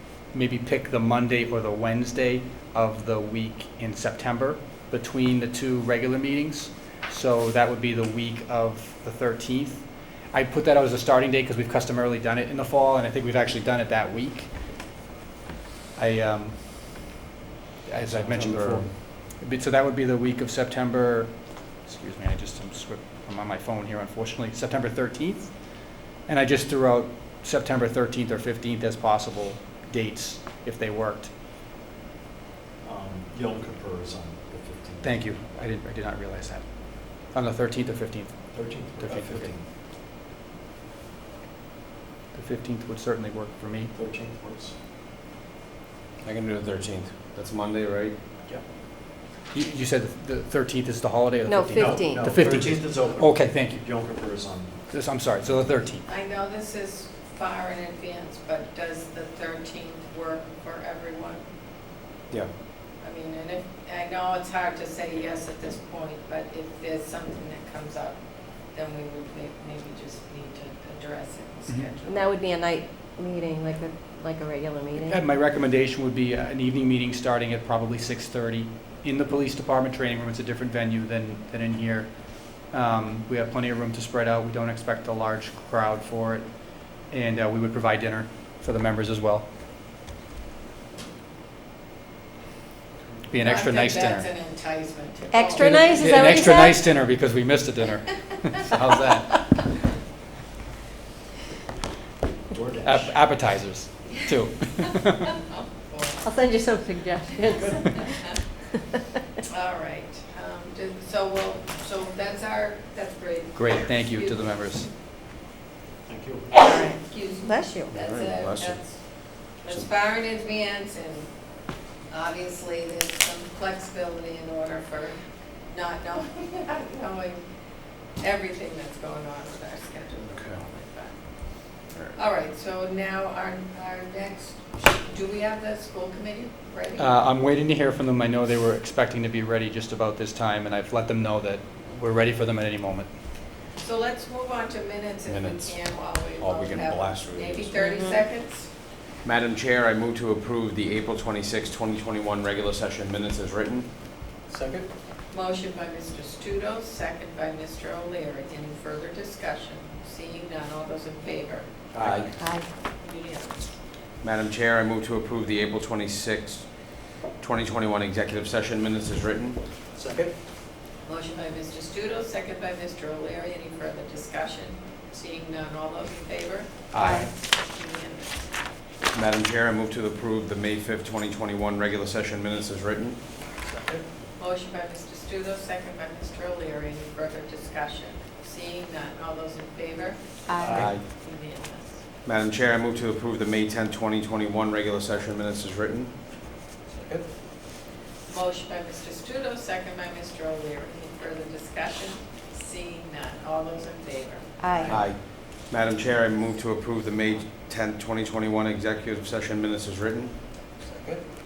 maybe pick the Monday or the Wednesday of the week in September between the two regular meetings. So that would be the week of the 13th. I put that out as a starting date because we've customarily done it in the fall, and I think we've actually done it that week. I, um, as I've mentioned before, but- So that would be the week of September, excuse me, I just, I'm swi- I'm on my phone here unfortunately, September 13th. And I just threw out September 13th or 15th as possible dates, if they worked. Um, Yom Kippur is on the fifteenth. Thank you, I didn't, I did not realize that. On the 13th or 15th? Thirteenth, Uh, Thirteenth, fifteenth. The 15th would certainly work for me. Thirteenth works. I can do the thirteenth. That's Monday, right? You, you said the 13th is the holiday or the No, 15th? No, 15th. no, The 15th. Thirteenth is open. Okay, thank you. Yom Kippur is on, This- I'm sorry, so the 13th. I know this is far in advance, but does the 13th work for everyone? Yeah. I mean, and if, I know it's hard to say yes at this point, but if there's something that comes up, then we would may- maybe just need to address it and Mhm. schedule. And that would be a night meeting, like a, like a regular meeting? And Uh, my recommendation would be uh, an evening meeting starting at probably 6:30 in the police department training room. It's a different venue than, than in here. Um, We have plenty of room to spread out. We don't expect a large crowd for it. And uh, we would provide dinner for the members as well. Be an I extra think nice dinner. That's an enticement to. go. Extra nice, is Yeah, that what An you extra said? nice dinner because we missed a dinner. So How's that? Ap- DoorDash. Appetizers, too. I'll send you some suggestions. All right, um, do- so we'll, so that's our, that's great. Great, thank you to the members. Thank you. All right, Excuse me. Bless you. That's Alright, it, bless you. that's, that's far in advance, and obviously, there's some flexibility in order for not knowing, not knowing everything that's going on with our schedule. and Okay. all like that. All right, so now our, our next, do we have the school committee ready? Uh, I'm waiting to hear from them. I know they were expecting to be ready just about this time, and I've let them know that we're ready for them at any moment. So let's move on to minutes if Minutes. we can while we Oh, we both can have blast through Maybe these. thirty Mhm. seconds? Madam Chair, I move to approve the April 26, 2021 regular session minutes as written. Second? Motion by Mr. Studo, second by Mr. O'Leary. Any further discussion? Seeing none, all those in favor? Aye. Aye. Unanimous. Uh, Madam Chair, I move to approve the April 26, 2021 executive session minutes as written. Second? Motion by Mr. Studo, second by Mr. O'Leary. Any further discussion? Seeing none, all those in favor? Aye. Unanimous. Madam Chair, I move to approve the May 5, 2021 regular session minutes as written. Second. Motion by Mr. Studo, second by Mr. O'Leary. Any further discussion? Seeing none, all those in favor? Aye. Unanimous. Madam Chair, I move to approve the May 10, 2021 regular session minutes as written. Second? Motion by Mr. Studo, second by Mr. O'Leary. Any further discussion? Seeing none, all those in favor? Aye. Madam Chair, I move to approve the May 10, 2021 executive session minutes as written. Second?